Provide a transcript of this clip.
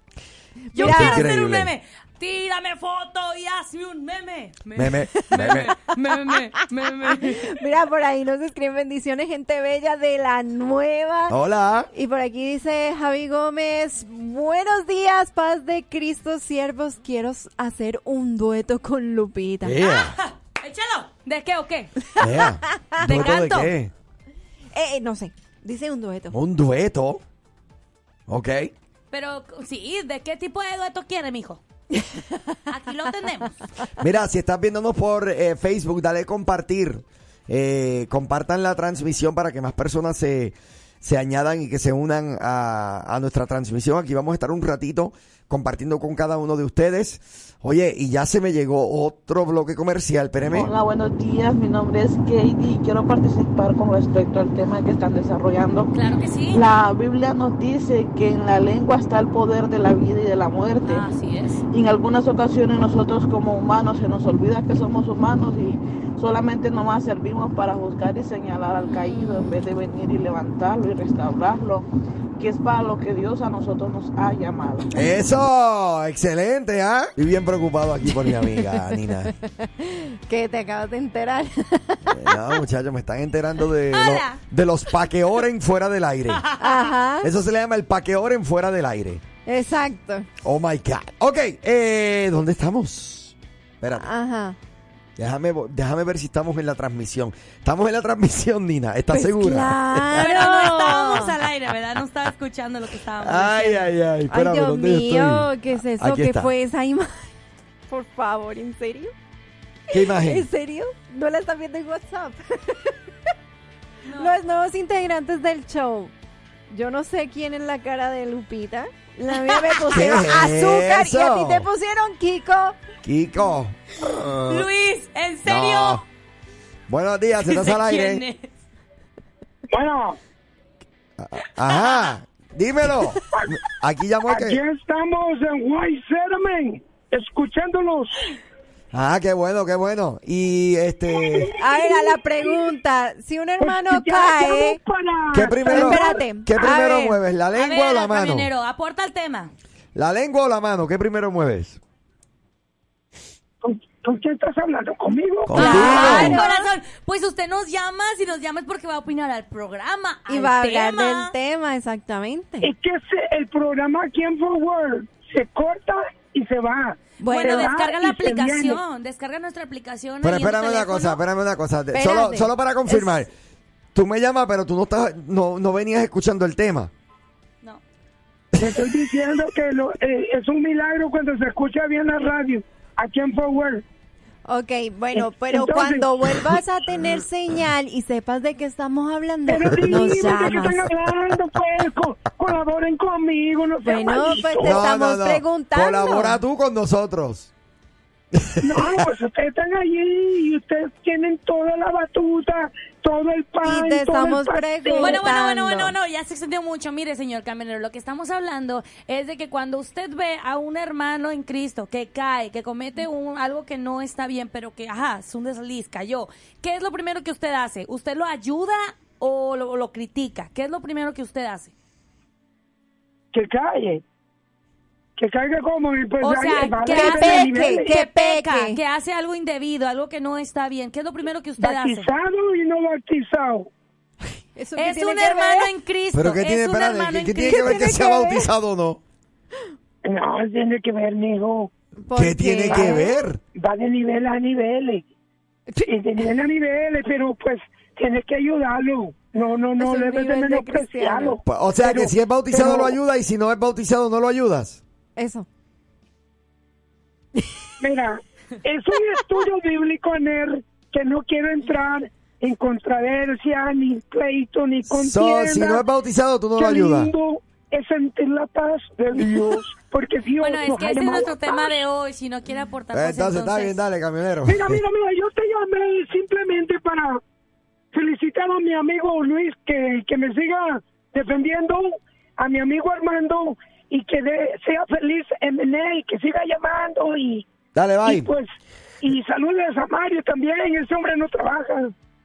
Yo Mira. quiero hacer Increíble. un meme. Tírame foto y hazme un meme. Meme, meme. Meme, meme, meme. Mira, por ahí nos escriben bendiciones, gente bella de la nueva. Oh. Hola. Y por aquí dice Javi Gómez, buenos días, paz de Cristo, siervos, quiero hacer un dueto con Lupita. Yeah, Échalo. ¿De qué o qué? yeah. Te ¿Dueto de canto. qué? Eh, eh, no sé, dice un dueto. Un dueto. Ok. Pero sí, ¿de qué tipo de dueto quiere, mijo? Aquí lo tenemos. Mira, si estás viéndonos por eh, Facebook, dale compartir. Eh, compartan la transmisión para que más personas se, se añadan y que se unan a, a nuestra transmisión. Aquí vamos a estar un ratito compartiendo con cada uno de ustedes. Oye, y ya se me llegó otro bloque comercial, espérame. Hola, buenos días. Mi nombre es Katie. Quiero participar con respecto al tema que están desarrollando. Claro que sí. La Biblia nos dice que en la lengua está el poder de la vida y de la muerte. Así es. Y en algunas ocasiones nosotros como humanos se nos olvida que somos humanos y solamente nomás servimos para juzgar y señalar al caído en vez de venir y levantarlo y restaurarlo, que es para lo que Dios a nosotros nos ha llamado. Eso, excelente, ¿ah? Y bien preocupado aquí por mi amiga Nina. Que te acabas de enterar. Eh, No, muchachos, me están enterando de, lo- Hola. de los paqueoren fuera del aire. Ajá. Eso se le llama el paqueoren fuera del aire. Exacto. Oh my God. Ok, eh, ¿dónde estamos? Ah. Espérate, Ajá. déjame, vo- déjame ver si estamos en la transmisión. Estamos en la transmisión, Nina, ¿estás Pues segura? Claro. Pero no estábamos al aire, ¿verdad? No estaba escuchando lo que estábamos Ay, diciendo. ay, ay, Ay, espérame, Dios ¿dónde yo mío, estoy? ¿qué es eso? Aquí ¿Qué está. fue esa imagen? Por favor, ¿en serio? ¿Qué imagen? ¿En serio? No la están viendo en WhatsApp. No. Los nuevos integrantes del show. Yo no sé quién es la cara de Lupita. La mía me pusieron ¿Qué es azúcar y a eso? ti te pusieron Kiko. Kiko. Luis, ¿en No. serio? Buenos días, estás al aire. ¿Quién es? Bueno, Ajá, dímelo. Aquí llamó el aquí que. estamos en White Settlement, escuchándolos. Ah, qué bueno, qué bueno. Y este. A ver, a la pregunta. Si un hermano Pues, ya cae, llamo para- ¿Qué primero, Espérate, ¿qué a primero ver. mueves? ¿La A lengua o ver, la mano? camionero, aporta el tema. ¿La lengua o la mano? ¿Qué primero mueves? ¿Con, con quién estás hablando? ¿Conmigo? Ah, Contigo. Ay, Claro. corazón. Pues usted nos llama, si nos llama es porque va a opinar al programa. y al va a hablar tema. del tema, exactamente. Es que se- el programa aquí en Forward se corta y se va. Bueno, Se va ah, descarga la y se viene. aplicación. Descarga nuestra aplicación. Pero ahí en tu espérame una teléfono. cosa, espérame una cosa. Espérate. Solo, solo para confirmar. Tú me llamas, pero tú no, estás, no, no venías escuchando el tema. No. Te estoy diciendo que lo- eh, es un milagro cuando se escucha bien la radio aquí en Forward. Ok, bueno, Eh, pero entonces- cuando vuelvas a tener señal y sepas de qué estamos hablando, Pero dime de nos qué llamas. están hablando, pues. co- colaboren conmigo. No sean Bueno, malitos. pues, Te estamos preguntando. Colabora tú con nosotros. No, pues ustedes están allí y ustedes tienen toda la batuta, todo el pan, Y te todo estamos el pastel. preguntando. Bueno, bueno, bueno, bueno, bueno, ya se extendió mucho. Mire, señor Camionero, lo que estamos hablando es de que cuando usted ve a un hermano en Cristo que cae, que comete un, algo que no está bien, pero que, ajá, es un desliz, cayó, ¿qué es lo primero que usted hace? ¿Usted lo ayuda o lo, lo critica? ¿Qué es lo primero que usted hace? Que calle. Que caiga como el pues, O ahí, sea, vale, que vale, peque, niveles. que Peca, peque. que hace algo indebido, algo que no está bien. ¿Qué es lo primero que usted hace? Bautizado y no bautizado. ¿Eso qué Es tiene un que hermano ver? en Cristo. Pero ¿qué es tiene, un espérate, hermano ¿qué- en ¿qué tiene Cristo. que ver que ¿Qué sea tiene que ver? bautizado o no? No, tiene que ver, mijo. ¿Por ¿Qué tiene que ver? Va de nivel a niveles. Y de nivel a niveles, pero pues tienes que ayudarlo. No, no, no, Es un debes de nivel de menospreciarlo. Pa- O sea, que Pero- si es bautizado pero- lo ayuda y si no es bautizado no lo ayudas. Eso. Mira, es un estudio bíblico, Ner, que no quiero entrar en controversia, ni pleito, ni So, contienda. si no es bautizado tú no lo Qué ayudas. Eh, lindo es sentir la paz de Dios, porque Dios Bueno, es nos que ha ese es llamado nuestro a paz. tema de hoy. Si no quiere aportar, pues, Entonces, Eh, está bien, dale, camionero. Mira, mira, mira, yo te llamé simplemente para felicitar a mi amigo Luis, que, que me siga defendiendo, a mi amigo Armando, y que de- sea feliz en él, que siga llamando y Dale, Y bye. pues, y saludos a Mario también, ese hombre no trabaja.